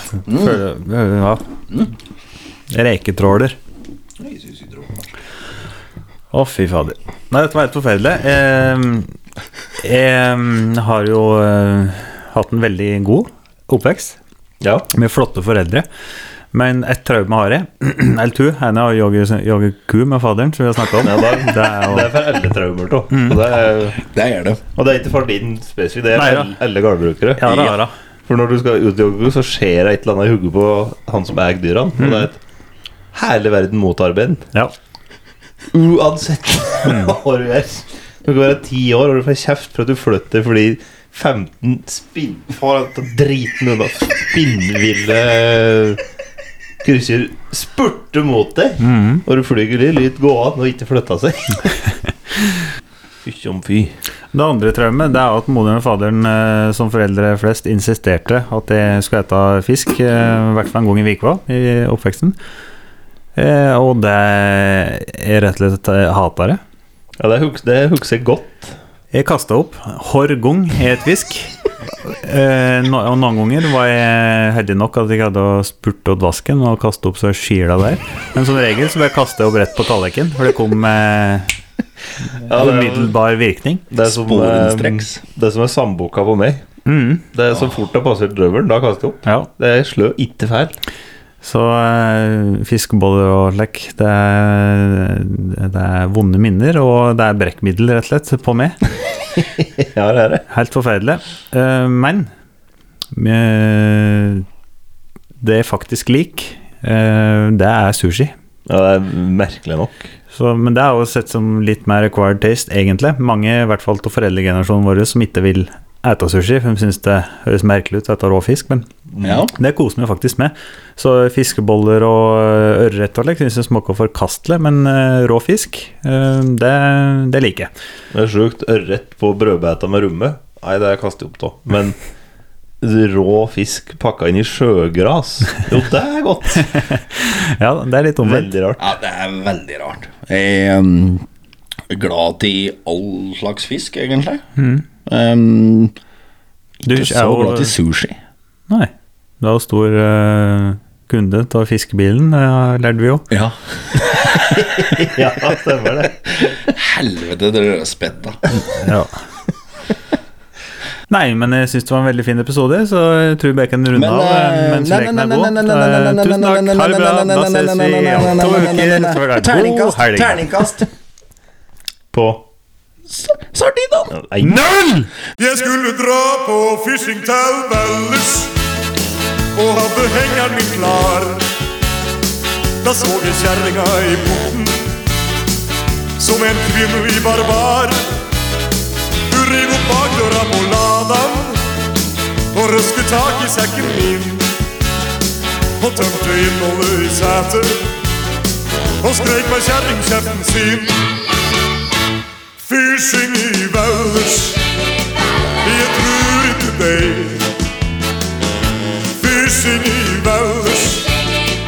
Føler- Ja. Reketråler. Å, fy fader. Nei, dette var helt forferdelig. Eh, Jeg har jo eh, hatt en veldig god oppvekst Ja. med flotte foreldre. Men et traume har jeg. Eller to. En er å jogge- jogge ku med faderen, som vi har snakka om. Ja, da- det er jo Mm. Det er for alle traumer, da. Og det er- Det er det. Og det er ikke for din spesifikt, det er Nei, for da. alle- alle gårdbrukere. Ja, det er det. For når du skal ut i joggekur, så skjer det et eller annet i hodet på han som eier dyra. Og det er et Mm. herlig verden motarbeid. Ja. Uansett hva du gjør. Du kan være ti år og du får kjeft for at du flytter fordi 15 spinn... Får alt det driten unna spinnville krysser spurter mot deg, og du flyger litt lyt gå an og ikke flytta seg. Fy om fy. Det andre traumet det er at moderen og faderen eh, som foreldre flest insisterte at jeg skulle ete fisk, eh, i hvert fall en gang i uka i oppveksten. Eh, og det er rett og slett jeg hater det. Ja, det hus- det husker jeg godt. Jeg kasta opp hver gang jeg et fisk. Eh, no, og noen ganger var jeg heldig nok at jeg hadde spurt åt vasken og kastet opp så skila der. Men som regel så bare kastet jeg opp rett på tallerkenen, for det kom med Ja, det, er- umiddelbar virkning. det, er som, eh, Sporenstreks. det er som er samboka på meg. Det er Så fort det passer drøvelen, da kaster jeg opp. Ja, Det slår ikke feil. Så eh, fiskeboller og lekk, det er, det er vonde minner, og det er brekkmiddel, rett og slett, på meg. Ja, det er det. Helt forferdelig. Eh, men eh, det jeg faktisk liker, eh, det er sushi. Ja, det er merkelig nok. Så, men det er jo sett som litt mer acquired taste, egentlig. Mange, i hvert fall til foreldregenerasjonen vår, som ikke vil ete sushi. For de syns det høres merkelig ut å ete rå fisk, men Ja. Det koser vi faktisk med. Så fiskeboller og eh, ørret og slik syns jeg smaker forkastelig, men eh, rå fisk, eh, det, det liker jeg. Det er sjukt. Ørret på brødbeita med rømme. Nei, det kaster jeg opp av. Men rå fisk pakka inn i sjøgras Jo, det er godt. Ja, det er litt omvendt. Veldig rart. ja, det er veldig rart. Jeg er um, glad i all slags fisk, egentlig. Um, Du ikke så glad i sushi. Nei. Du er jo stor eh, kunde av fiskebilen, eh, lærte vi jo. Ja. Ja, stemmer det. Helvete, det rødspetta. Ja. Nei, men jeg syns det var en veldig fin episode, så jeg tror vi kan runde Men, av eh, eh, mens nei, leken nei, er nei, god. nei, nei, nei, Eh, nei, nei, Tusen takk, nei, ha det bra, nei, nei, da ses vi om to uker. Så er det God Terningkast. helg. Terningkast. På Sardina! Null! Jeg skulle dra på fishing til Valles Og hadde hengeren min klar Da så jeg kjerringa i porten Som en kvinnelig barbar Hun rev opp bakdøra på ladan Og røsket tak i sekken min Og tømte innholdet i setet Og skrek med kjerringkjeften sin Fishing i Valles jeg tror ikke deg Fysing i Valdres